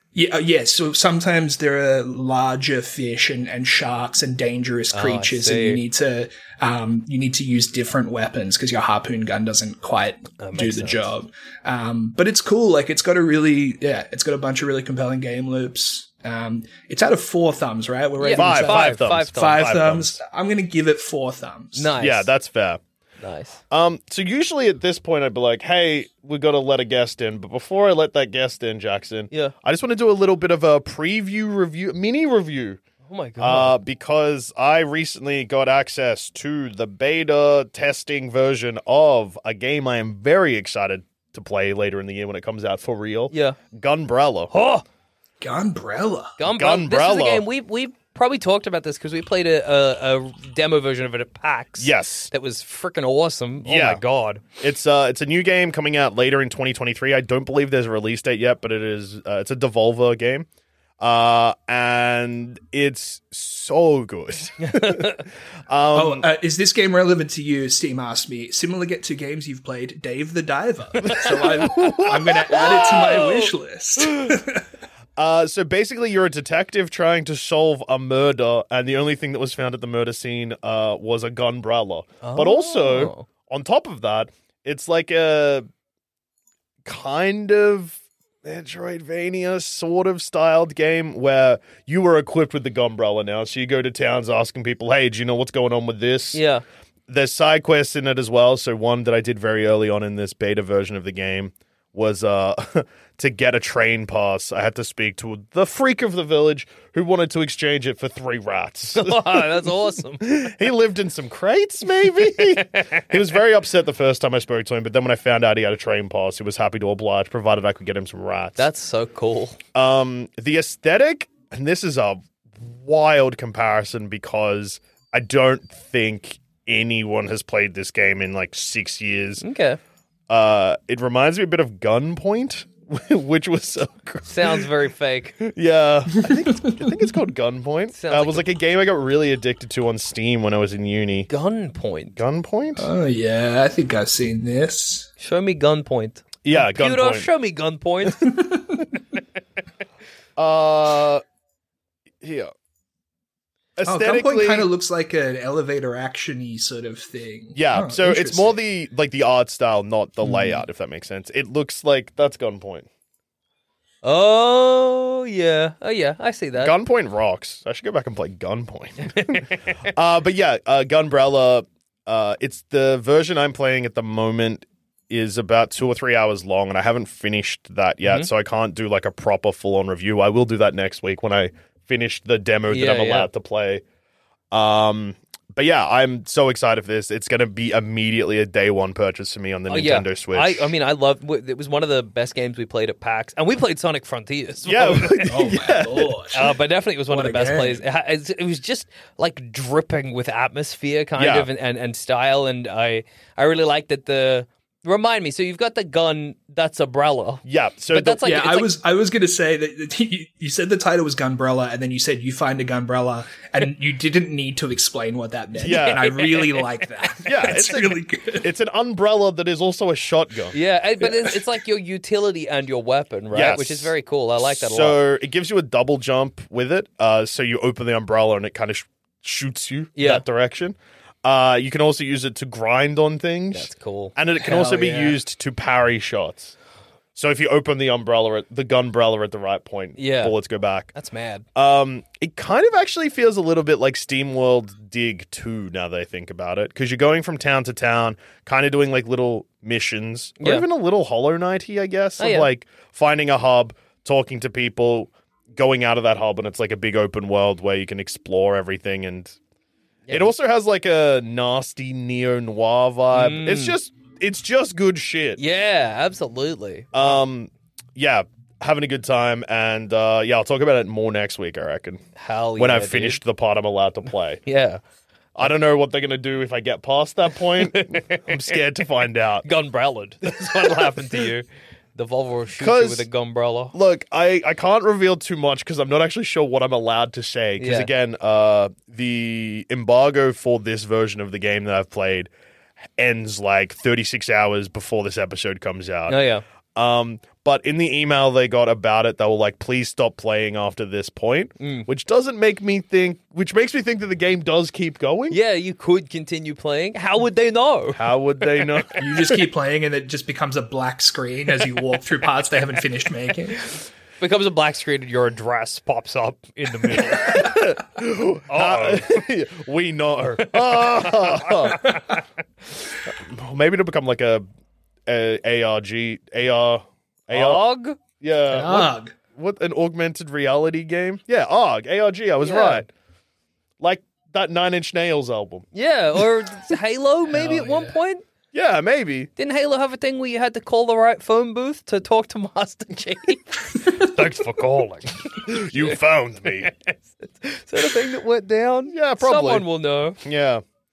Yeah, uh, yeah. So sometimes there are larger fish and, and sharks and dangerous creatures, and you Ah, see. need to um, you need to use different weapons because your harpoon gun doesn't quite do the job. Um, but it's cool. Like it's got a really yeah, it's got a bunch of really compelling game loops. Um, it's out of four thumbs, right? We're rating Five, this out- five thumbs. Five thumbs. five five thumbs. I'm gonna give it four thumbs. Nice. Yeah, that's fair. nice. Um, so usually at this point I'd be like, "Hey, we got to let a guest in." But before I let that guest in, Jackson, Yeah. I just want to do a little bit of a preview review, mini review, Oh my god. uh, because I recently got access to the beta testing version of a game I am very excited to play later in the year when it comes out for real. yeah. Gunbrella. Oh, Gunbrella. Gunbrella. This is a Gunbrella. game we we probably talked about this because we played a, a, a demo version of it at PAX. Yes. that was freaking awesome. Oh Yeah. my god, It's uh, it's a new game coming out later in 2023. I don't believe there's a release date yet, but it is. Uh, it's a Devolver game, uh, and it's so good. oh, uh, is this game relevant to you? Steam asked me. Similar get to games you've played, Dave the Diver. So I'm, I'm going to add it to my wish list. Uh, so basically, you're a detective trying to solve a murder, and the only thing that was found at the murder scene uh, was a gunbrella. But also, on top of that, it's like a kind of Metroidvania sort of styled game where you were equipped with the gunbrella now. So you go to towns asking people, hey, do you know what's going on with this? yeah, there's side quests in it as well. So one that I did very early on in this beta version of the game was uh, to get a train pass. I had to speak to the freak of the village who wanted to exchange it for three rats. wow, that's awesome. he lived in some crates, maybe. he was very upset the first time I spoke to him, but then when I found out he had a train pass, he was happy to oblige, provided I could get him some rats. That's so cool. Um, the aesthetic, and this is a wild comparison because I don't think anyone has played this game in like six years. Okay, Uh, it reminds me a bit of Gunpoint, which was so gr- sounds very fake. yeah. I think it's, I think it's called Gunpoint. That Sounds like was like a game I got really addicted to on Steam when I was in uni. Gunpoint. Gunpoint? Uh, Oh, yeah. I think I've seen this. Show me gunpoint. yeah, Computer, Gunpoint. show me gunpoint. uh, here. Oh, Aesthetically, Gunpoint kind of looks like an elevator actiony sort of thing. Yeah, Oh, so it's more interesting. the like the art style, not the layout, if that makes sense. It looks like that's Gunpoint. oh yeah, oh yeah, I see that. Gunpoint rocks. I should go back and play Gunpoint. uh, but yeah, uh, Gunbrella. Uh, it's the version I'm playing at the moment is about two or three hours long, and I haven't finished that yet, Mm-hmm. so I can't do like a proper full on review. I will do that next week when I finish the demo that Yeah, I'm allowed yeah. to play. Um, but yeah, I'm so excited for this. It's going to be immediately a day one purchase for me on the Oh, yeah. Nintendo Switch. I, I mean, I loved. It was one of the best games we played at PAX, and we played Sonic Frontiers. Yeah. Um, Oh, my lord. Uh, but definitely, it was one of What the a best game. plays. It ha- It's, it was just like dripping with atmosphere, kind Yeah. of, and, and, and style. And I, I really liked that. The remind me. So you've got the gun. That's umbrella. yeah. So But the- that's like yeah, it's I like- was I was gonna say that that you, you said the title was Gunbrella, and then you said you find a Gunbrella, and you didn't need to explain what that meant. Yeah. and I really like that. Yeah, it's, it's a- really good. it's an umbrella that is also a shotgun. Yeah, and- but it's, it's like your utility and your weapon, right? Yes. Which is very cool. I like that a lot. So it gives you a double jump with it. Uh, so you open the umbrella and it kind of sh- shoots you Yeah. that direction. Uh, you can also use it to grind on things. That's cool. And it can also Hell be yeah. used to parry shots. So if you open the umbrella, at, the gunbrella at the right point, Yeah. bullets go back. That's mad. Um, it kind of actually feels a little bit like SteamWorld Dig 2 now that I think about it, because you're going from town to town, kind of doing like little missions, or Yeah. even a little Hollow Knighty, I guess, Oh, of yeah. like finding a hub, talking to people, going out of that hub, and it's like a big open world where you can explore everything. And it also has like a nasty neo noir vibe. It's just, it's just good shit. Mm. Yeah, absolutely. Um, yeah, having a good time, and uh, yeah, I'll talk about it more next week, I reckon Hell when Oh, yeah, I've dude. finished the part I'm allowed to play. Yeah, I don't know what they're going to do if I get past that point. I'm scared to find out. gunbrella. That's what'll happen to you. The Volvo will shoot you 'Cause- with a gunbrella. Look, I, I can't reveal too much because I'm not actually sure what I'm allowed to say. Because Yeah. again, uh, the embargo for this version of the game that I've played ends like 36 hours before this episode comes out. Oh yeah. Um, but in the email they got about it, they were like, "Please stop playing after this point," Mm. which doesn't make me think. Which makes me think that the game does keep going. Yeah, you could continue playing. How would they know? How would they know? You just keep playing, and it just becomes a black screen as you walk through parts they haven't finished making. becomes a black screen and your address pops up in the middle. Uh, we know. Ah. Maybe it'll become like a, a ARG, AR, AR, Og? yeah. What- Ugh. What, an augmented reality game? Yeah, ARG, ARG. I was Yeah. right. Like that Nine Inch Nails album. Yeah, or Halo maybe Hell at one yeah. point? Yeah, maybe. Didn't Halo have a thing where you had to call the right phone booth to talk to Master Chief? Thanks for calling. you found me. Is that a thing that went down? Yeah, probably. Someone will know. Yeah.